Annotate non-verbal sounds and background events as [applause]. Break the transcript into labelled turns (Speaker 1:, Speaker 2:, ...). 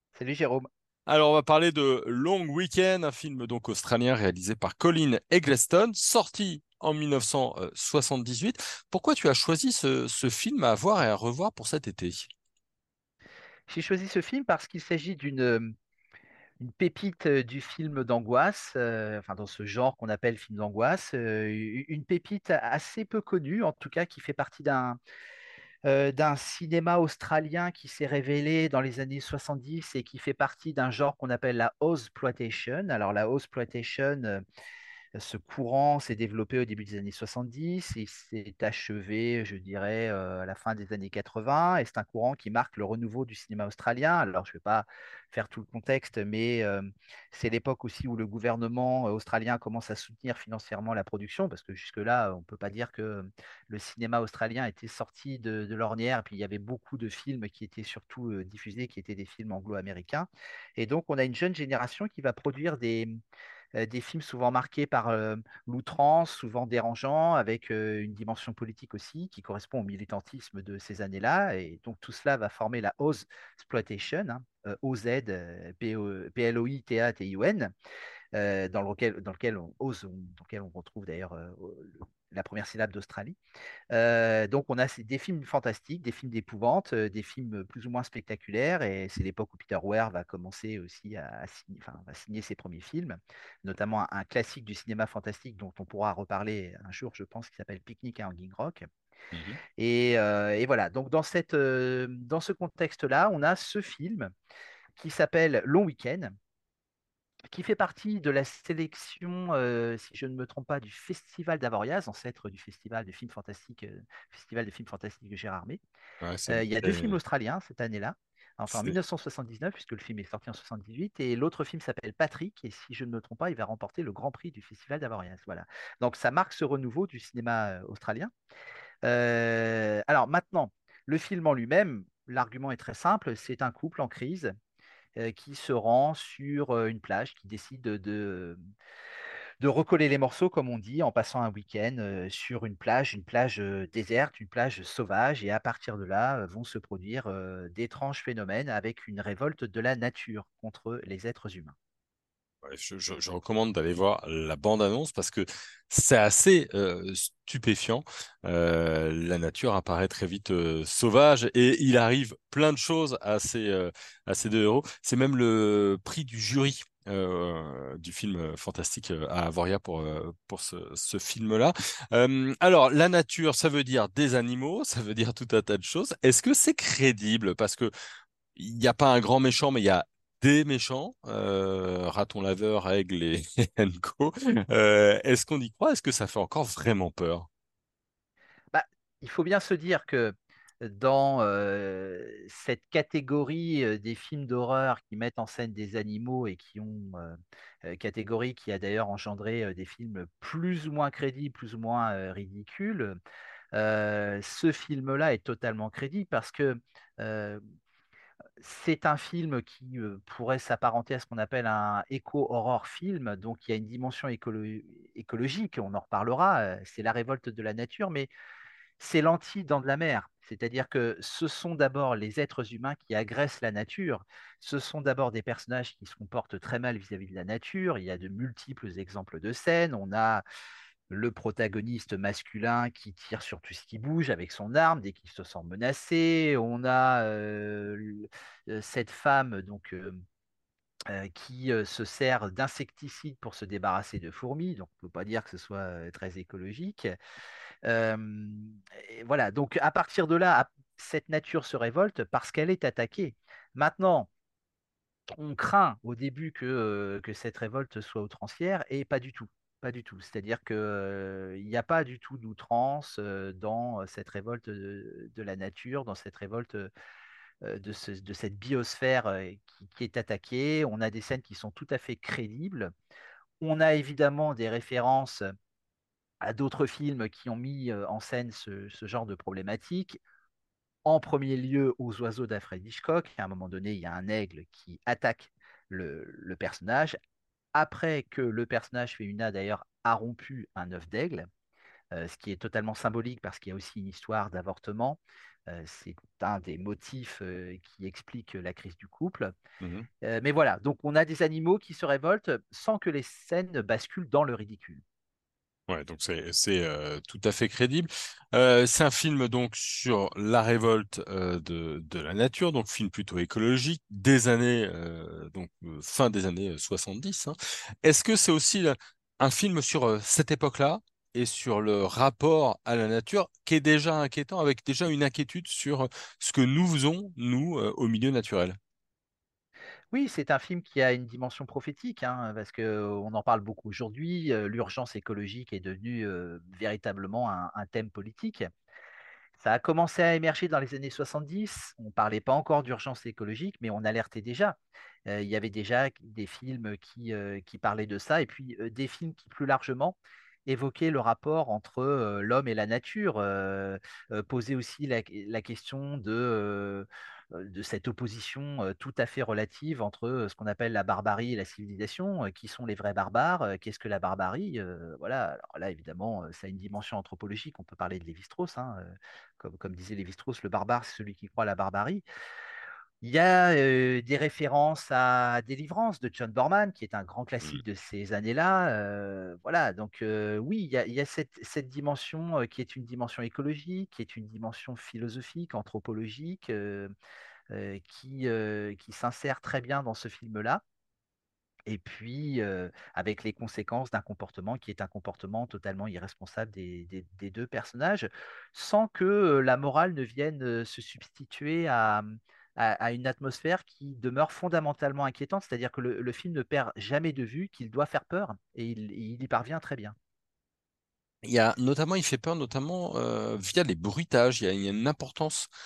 Speaker 1: Salut Jérôme.
Speaker 2: Alors, on va parler de Long Weekend, un film donc australien réalisé par Colin Eggleston, sorti en 1978. Pourquoi tu as choisi ce, film à voir et à revoir pour cet été?
Speaker 1: J'ai choisi ce film parce qu'il s'agit d'une une pépite du film d'angoisse, euh, enfin dans ce genre qu'on appelle film d'angoisse, euh, une pépite assez peu connue, en tout cas qui fait partie d'un euh, d'un cinéma australien qui s'est révélé dans les années 70 et qui fait partie d'un genre qu'on appelle la Ozploitation. Alors la Ozploitation, ce courant s'est développé au début des années 70 et s'est achevé, je dirais, euh, à la fin des années 80. Et c'est un courant qui marque le renouveau du cinéma australien. Alors, je ne vais pas faire tout le contexte, mais c'est l'époque aussi où le gouvernement australien commence à soutenir financièrement la production, parce que jusque-là, on ne peut pas dire que le cinéma australien était sorti de, l'ornière. Puis il y avait beaucoup de films qui étaient surtout diffusés, qui étaient des films anglo-américains. Et donc, on a une jeune génération qui va produire des des films souvent marqués par euh, l'outrance, souvent dérangeants, avec euh, une dimension politique aussi qui correspond au militantisme de ces années-là. Et donc tout cela va former la Oz Exploitation, hein, OZ, P-L-O-I-T-A-T-I-O-N, dans lequel, dans lequel on, dans lequel on retrouve d'ailleurs la première syllabe d'Australie. Euh, donc on a des films fantastiques, des films d'épouvante, euh, des films plus ou moins spectaculaires, et c'est l'époque où Peter Weir va commencer aussi à, signer, ses premiers films, notamment un, classique du cinéma fantastique dont on pourra reparler un jour, je pense, qui s'appelle Picnic à Hanging Rock. Mmh euh, et, voilà, donc dans, cette, dans ce contexte-là, on a ce film qui s'appelle Long Weekend, qui fait partie de la sélection, euh, si je ne me trompe pas, du Festival d'Avoriaz, ancêtre du Festival de films fantastiques, euh, Festival de films fantastiques de Gérard May. Euh, il y a deux films australiens cette année-là, enfin en 1979, puisque le film est sorti en 78, et l'autre film s'appelle Patrick, et si je ne me trompe pas, il va remporter le Grand Prix du Festival d'Avoriaz. Voilà. Donc ça marque ce renouveau du cinéma australien. alors maintenant, le film en lui-même, l'argument est très simple, c'est un couple en crise qui se rend sur euh, une plage, qui décide de, de, recoller les morceaux, comme on dit, en passant un week-end euh, sur une plage, une plage déserte, une plage sauvage, et à partir de là vont se produire d'étranges phénomènes avec une révolte de la nature contre les êtres humains
Speaker 2: je, recommande d'aller voir la bande-annonce parce que c'est assez euh, stupéfiant. Euh, la nature apparaît très vite euh, sauvage et il arrive plein de choses à ces, à ces deux héros. C'est même le prix du jury du film fantastique à Avoria pour, pour ce, ce film-là. alors, la nature, ça veut dire des animaux, [laughs] ça veut dire tout un tas de choses. Est-ce que c'est crédible? Parce que il n'y a pas un grand méchant, mais il y a des méchants, euh, raton laveur, aigle et [laughs] Co. Euh, est-ce qu'on y croit? Est-ce que ça fait encore vraiment peur?
Speaker 1: Bah, Il faut bien se dire que dans euh, cette catégorie des films d'horreur qui mettent en scène des animaux et qui ont catégorie qui a d'ailleurs engendré des films plus ou moins crédibles, plus ou moins ridicules, ce film-là est totalement crédible parce que c'est un film qui pourrait s'apparenter à ce qu'on appelle un éco-horror film, donc il y a une dimension écologique, on en reparlera, c'est la révolte de la nature, mais c'est l'anti dans de la mer. C'est-à-dire que ce sont d'abord les êtres humains qui agressent la nature, ce sont d'abord des personnages qui se comportent très mal vis-à-vis -vis de la nature, il y a de multiples exemples de scènes, on a le protagoniste masculin qui tire sur tout ce qui bouge avec son arme dès qu'il se sent menacé. On a cette femme donc qui se sert d'insecticides pour se débarrasser de fourmis. Donc on ne peut pas dire que ce soit très écologique. voilà. Donc à partir de là, cette nature se révolte parce qu'elle est attaquée. Maintenant, on craint au début que, cette révolte soit outrancière et. Pas du tout. C'est-à-dire qu'il n'y a pas du tout d'outrance dans cette révolte de, la nature, dans cette révolte de, cette biosphère qui, est attaquée. On a des scènes qui sont tout à fait crédibles. On a évidemment des références à d'autres films qui ont mis en scène ce, genre de problématique. En premier lieu, aux oiseaux d'Alfred Hitchcock. À un moment donné, il y a un aigle qui attaque le, personnage. Après que le personnage féminin, d'ailleurs, a rompu un œuf d'aigle, euh, ce qui est totalement symbolique parce qu'il y a aussi une histoire d'avortement. Euh, c'est un des motifs euh, qui explique la crise du couple. Euh, mais voilà, donc on a des animaux qui se révoltent sans que les scènes basculent dans le ridicule.
Speaker 2: Ouais, donc c'est euh, tout à fait crédible. Euh, c'est un film donc sur la révolte euh, de, de la nature, donc film plutôt écologique des années euh, donc euh, fin des années 70. hein. Est-ce que c'est aussi un film sur euh, cette époque-là? Et sur le rapport à la nature qui est déjà inquiétant, avec déjà une inquiétude sur euh, ce que nous faisons nous euh, au milieu naturel?
Speaker 1: Oui, c'est un film qui a une dimension prophétique, hein, parce qu'on en parle beaucoup aujourd'hui. euh, L'urgence écologique est devenue euh, véritablement un, thème politique. Ça a commencé à émerger dans les années 70. On ne parlait pas encore d'urgence écologique, mais on alertait déjà. Euh, il y avait déjà des films qui, euh, qui parlaient de ça, et puis euh, des films qui, plus largement, évoquaient le rapport entre l'homme et la nature, posaient aussi la, question de, cette opposition tout à fait relative entre ce qu'on appelle la barbarie et la civilisation. Qui sont les vrais barbares? Qu'est-ce que la barbarie? Voilà. Alors là, évidemment, ça a une dimension anthropologique. On peut parler de Lévi-Strauss, hein, comme, comme disait Lévi-Strauss, le barbare, c'est celui qui croit à la barbarie. Il y a euh, des références à Délivrance de John Borman, qui est un grand
Speaker 2: Mm.
Speaker 1: classique de ces années-là. Euh, voilà, donc euh, oui, il y a, il y a cette, cette dimension qui est une dimension écologique, qui est une dimension philosophique, anthropologique, qui, qui s'insère très bien dans ce film-là. Et puis, avec les conséquences d'un comportement qui est un comportement totalement irresponsable des, des- des deux personnages, sans que la morale ne vienne se substituer à, à- à une atmosphère qui demeure fondamentalement inquiétante. C'est-à-dire que le, le film ne perd jamais de vue qu'il doit faire peur, et il, il y parvient très bien.
Speaker 2: Il y a notamment, il fait peur notamment euh, via les bruitages. Il y a, il y a une importance